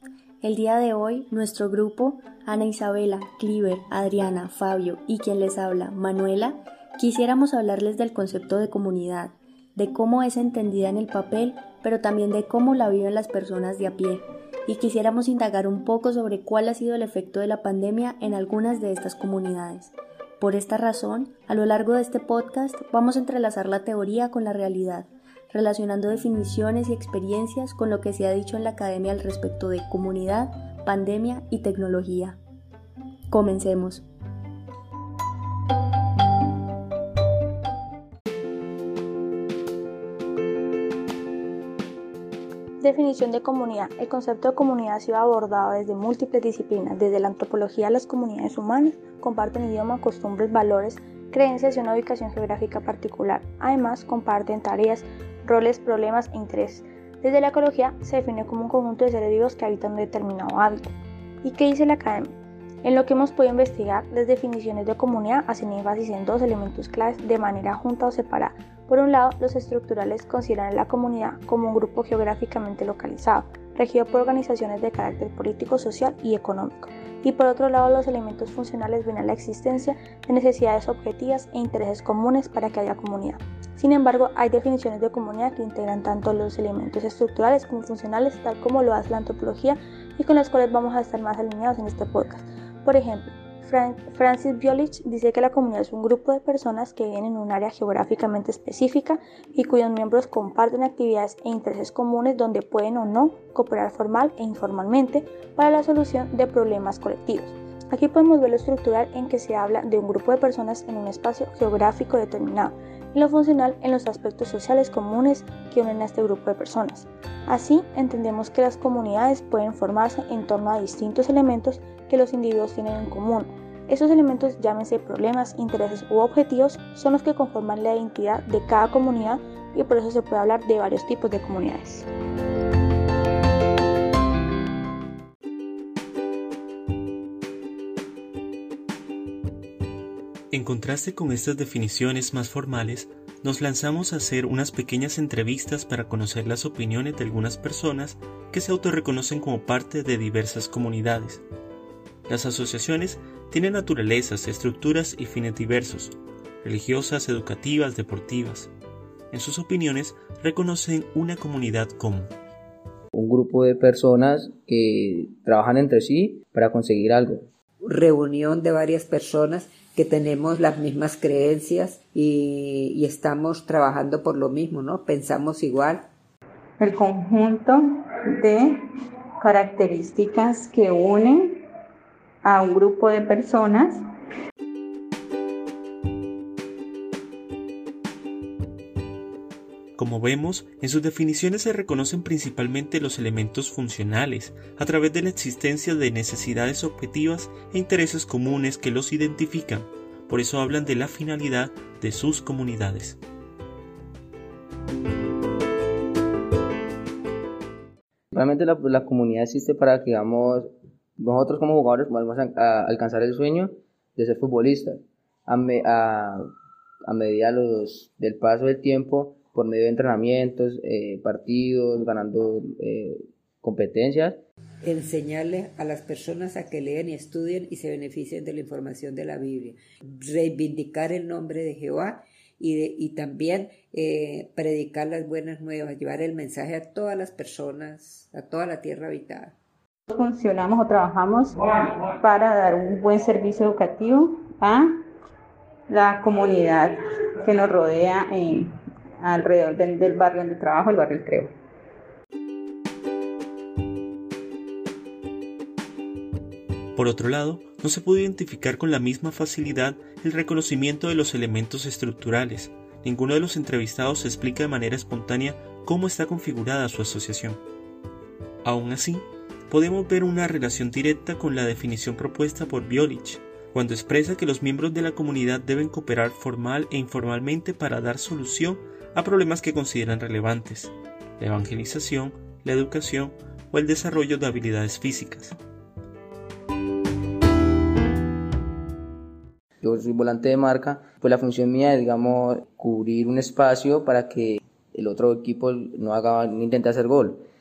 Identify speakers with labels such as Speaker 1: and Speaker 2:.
Speaker 1: El día de hoy, nuestro grupo, Ana Isabela, Cliver, Adriana, Fabio y quien les habla, Manuela, quisiéramos hablarles del concepto de comunidad, de cómo es entendida en el papel, pero también de cómo la viven las personas de a pie, y quisiéramos indagar un poco sobre cuál ha sido el efecto de la pandemia en algunas de estas comunidades. Por esta razón, a lo largo de este podcast vamos a entrelazar la teoría con la realidad, relacionando definiciones y experiencias con lo que se ha dicho en la academia al respecto de comunidad, pandemia y tecnología. Comencemos.
Speaker 2: Definición de comunidad. El concepto de comunidad ha sido abordado desde múltiples disciplinas. Desde la antropología, las comunidades humanas comparten idioma, costumbres, valores, creencias y una ubicación geográfica particular. Además, comparten tareas, roles, problemas e intereses. Desde la ecología se define como un conjunto de seres vivos que habitan un determinado hábitat. ¿Y qué dice la academia? En lo que hemos podido investigar, las definiciones de comunidad hacen énfasis en dos elementos claves de manera junta o separada. Por un lado, los estructurales consideran a la comunidad como un grupo geográficamente localizado, regido por organizaciones de carácter político, social y económico. Y por otro lado, los elementos funcionales ven a la existencia de necesidades objetivas e intereses comunes para que haya comunidad. Sin embargo, hay definiciones de comunidad que integran tanto los elementos estructurales como funcionales, tal como lo hace la antropología y con las cuales vamos a estar más alineados en este podcast. Por ejemplo, Francis Biolich dice que la comunidad es un grupo de personas que viven en un área geográficamente específica y cuyos miembros comparten actividades e intereses comunes donde pueden o no cooperar formal e informalmente para la solución de problemas colectivos. Aquí podemos ver lo estructural en que se habla de un grupo de personas en un espacio geográfico determinado lo funcional en los aspectos sociales comunes que unen a este grupo de personas. Así entendemos que las comunidades pueden formarse en torno a distintos elementos que los individuos tienen en común. Esos elementos, llámense problemas, intereses u objetivos, son los que conforman la identidad de cada comunidad y por eso se puede hablar de varios tipos de comunidades.
Speaker 3: Contraste con estas definiciones más formales, nos lanzamos a hacer unas pequeñas entrevistas para conocer las opiniones de algunas personas que se autorreconocen como parte de diversas comunidades. Las asociaciones tienen naturalezas, estructuras y fines diversos, religiosas, educativas, deportivas. En sus opiniones reconocen una comunidad común.
Speaker 4: Un grupo de personas que trabajan entre sí para conseguir algo.
Speaker 5: Reunión de varias personas que tenemos las mismas creencias y, estamos trabajando por lo mismo, ¿no? Pensamos igual.
Speaker 6: El conjunto de características que unen a un grupo de personas.
Speaker 3: Como vemos, en sus definiciones se reconocen principalmente los elementos funcionales, a través de la existencia de necesidades objetivas e intereses comunes que los identifican. Por eso hablan de la finalidad de sus comunidades.
Speaker 4: Realmente la, comunidad existe para que, digamos, nosotros como jugadores podemos alcanzar el sueño de ser futbolistas. A, a, medida del paso del tiempo, por medio de entrenamientos, eh, partidos, ganando eh, competencias.
Speaker 5: Enseñarle a las personas a que lean y estudien y se beneficien de la información de la Biblia. Reivindicar el nombre de Jehová y, y también eh, predicar las buenas nuevas, llevar el mensaje a todas las personas, a toda la tierra habitada.
Speaker 6: Funcionamos o trabajamos para dar un buen servicio educativo a la comunidad que nos rodea en, alrededor del, barrio donde trabajo, el barrio El.
Speaker 3: Por otro lado, no se puede identificar con la misma facilidad el reconocimiento de los elementos estructurales. Ninguno de los entrevistados explica de manera espontánea cómo está configurada su asociación. Aún así, podemos ver una relación directa con la definición propuesta por Biolich, cuando expresa que los miembros de la comunidad deben cooperar formal e informalmente para dar solución a problemas que consideran relevantes, la evangelización, la educación o el desarrollo de habilidades físicas.
Speaker 4: Yo soy volante de marca, pues la función mía es, digamos, cubrir un espacio para que el otro equipo no haga, no intente hacer gol.